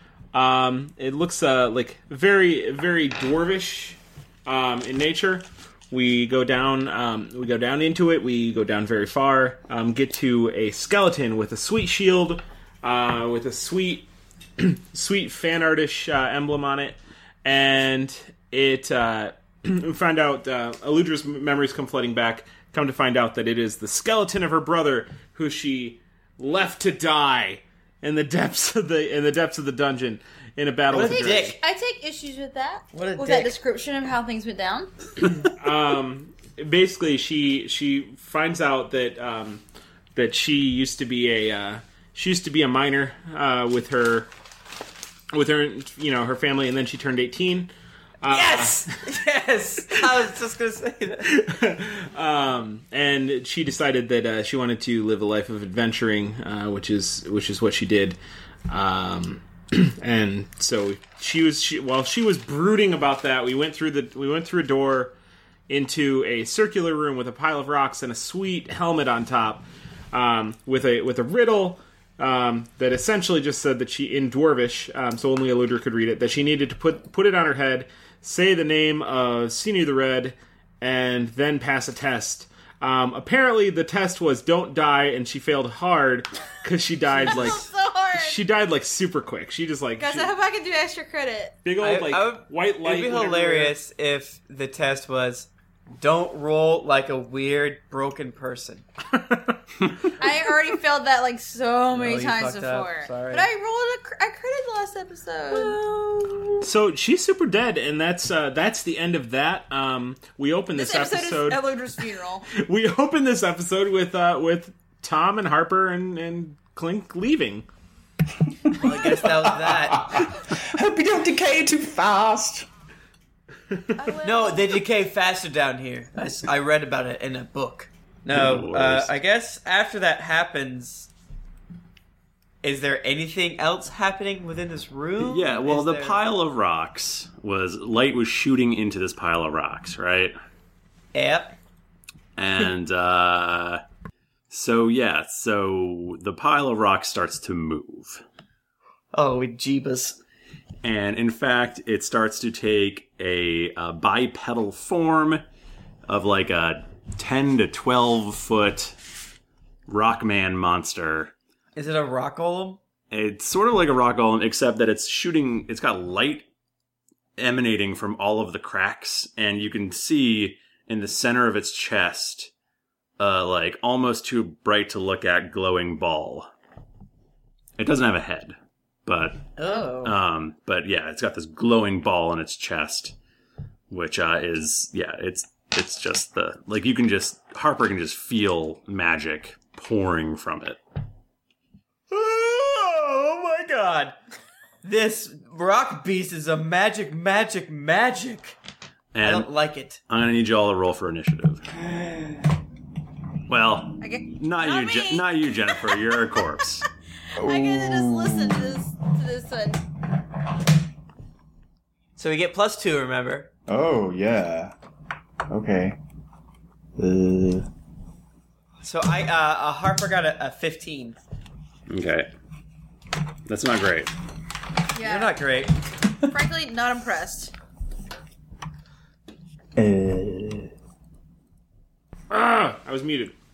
Um, it looks uh, like very very dwarvish um, in nature. We go down um, we go down into it. We go down very far. Um, get to a skeleton with a sweet shield, uh, with a sweet sweet fan artish uh, emblem on it, and it uh, we find out uh, Eludra's m- memories come flooding back. Come to find out that it is the skeleton of her brother who she left to die in the depths of the in the depths of the dungeon in a battle I with take, the I take issues with that. What a with dick. that description of how things went down. um, basically she she finds out that um, that she used to be a uh, she used to be a minor uh, with her with her you know her family and then she turned 18 uh, yes yes i was just gonna say that um, and she decided that uh, she wanted to live a life of adventuring uh, which is which is what she did um, and so she was she, while she was brooding about that we went through the we went through a door into a circular room with a pile of rocks and a sweet helmet on top um, with a with a riddle um, that essentially just said that she in dwarvish um, so only a looter could read it that she needed to put put it on her head say the name of senior the red and then pass a test um, apparently the test was don't die and she failed hard because she died like so hard. she died like super quick. She just like Guys, she- I hope I can do extra credit. big old I- like I would- white light. it'd be went hilarious if the test was don't roll like a weird broken person I already failed that like so many you times fucked up. before. Sorry. But I rolled a cr- I credit last episode. everywhere. So she's super dead, and that's uh, that's the end of that. Um, we open this, this episode, is Elodra's funeral. we open this episode with uh, with Tom and Harper and, and Clink leaving. I guess that was that. Hope you don't decay too fast. no they decay faster down here I, s- I read about it in a book no Good uh, lord. i guess after that happens is there anything else happening within this room Yeah, well, Is the there- pile of rocks was light was shooting into this pile of rocks, right? Yep. And uh, so yeah, so the pile of rocks starts to move. Oh, with jeebus! And in fact, it starts to take a, uh bipedal form of like a ten to twelve foot rockman monster. is it a rock golem It's sort of like a rock golem, except that it's shooting. It's got light emanating from all of the cracks, and you can see in the center of its chest, uh, like almost too bright to look at, glowing ball. It doesn't have a head, but oh um, but yeah, it's got this glowing ball in its chest, which uh, is yeah, it's it's just the like you can just Harper can just feel magic pouring from it. Oh my god. This rock beast is a magic, magic, magic. I And don't like it. I'm gonna need you all to roll for initiative. Well, not, you, Je- not you, Jennifer. You're a corpse. I gotta just listen to this to this one. So we get plus two, remember? Oh yeah. Okay. Uh, So I, uh, uh Harper got a, a 15. Okay, that's not great. Yeah. You're not great. Frankly, not impressed. uh, Ah, I was muted.